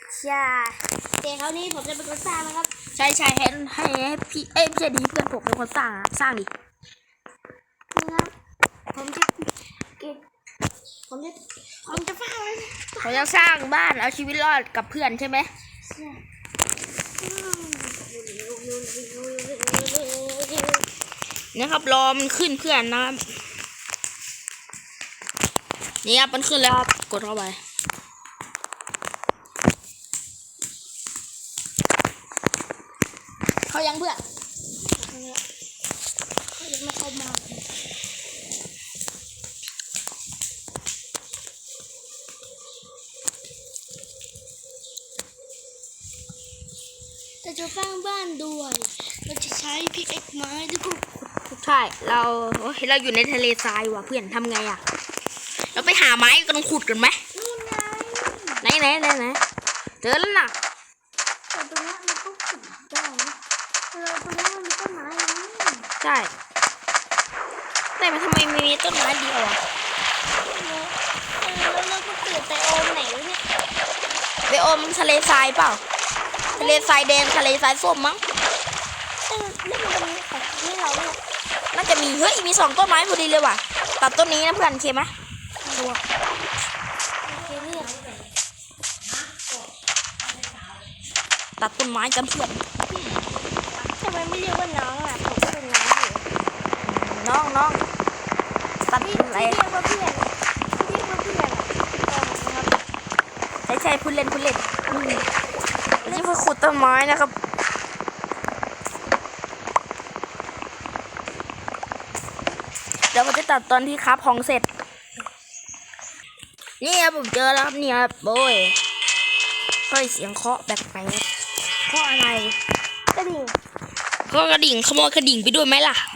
ใช่แต่คราวนี้ผมจะเป็นคนสร้างนะครับ ใช่ใช่ให้ให้ให้พี่เอ้ยพี่ดีเพื่อนผมเป็นคนสร้างอะสร้างดินี่ครับผมจะเก็บผมจะผมจะสร้างเลยผมจะสร้างบ้านเอาชีวิตรอดกับเพื่อนใช่ไหมใช่อืมนะครับรอมันขึ้นเพื่อนนะครับ นี่ครับมันขึ้นแล้วครับ กดเข้าไป เขายังเพื่อนเขายังไม่เข้ามาแต่จะสร้างบ้านด้วย เราจะใช้พิกเอ็กไม้แล้วก็ขุดใช่ เราโอ้ยเราอยู่ในทะเลทรายว่ะเพื่อนทำไงอะเราไปหาไม้กันขุดกันไหมนู่นไงไหนไหนไหนไหนเจอแล้วน่ะแต่ตรงนี้มันก็ขุดได้นะเราตรงนี้มันมีต้นไม้นะใช่แต่มันทำไมมีต้นไม้เดียวอะแล้วเราก็เกิดไปโอมไหนวะเนี่ยไปอมทะเลทรายเปล่าทะเลทรายแดงทะเลทรายส้มมั้งแต่นี่มันเป็นของที่เราเนี่ยน่าจะมีเฮ้ยมีสองต้นไม้พอดีเลยว่ะตัดต้นนี้นะเพื่อนโอเคไหม ตัวโอเคเนี่ยตัดต้นไม้กันเพื่อนทำไมไม่เรียกว่าน้องอะผมก็เป็นน้องอยู่น้องน้องตัดที่อะไรที่เรียกว่าเพื่อนที่เรียกว่าเพื่อนอะเออครับใช่ใช่พูดเล่นพูดเล่นอืมนี่พวกขุดต้นไม้นะครับเดี๋ยวผมจะตัดตอนที่ครับของเสร็จ นี่ครับผมเจอแล้วครับนี่ครับโอ้ยเฮ้ยเสียงเคาะแปลกๆเคาะอะไรกระดิ่งเคาะกระดิ่งขโมยกระดิ่งไปด้วยไหมล่ะ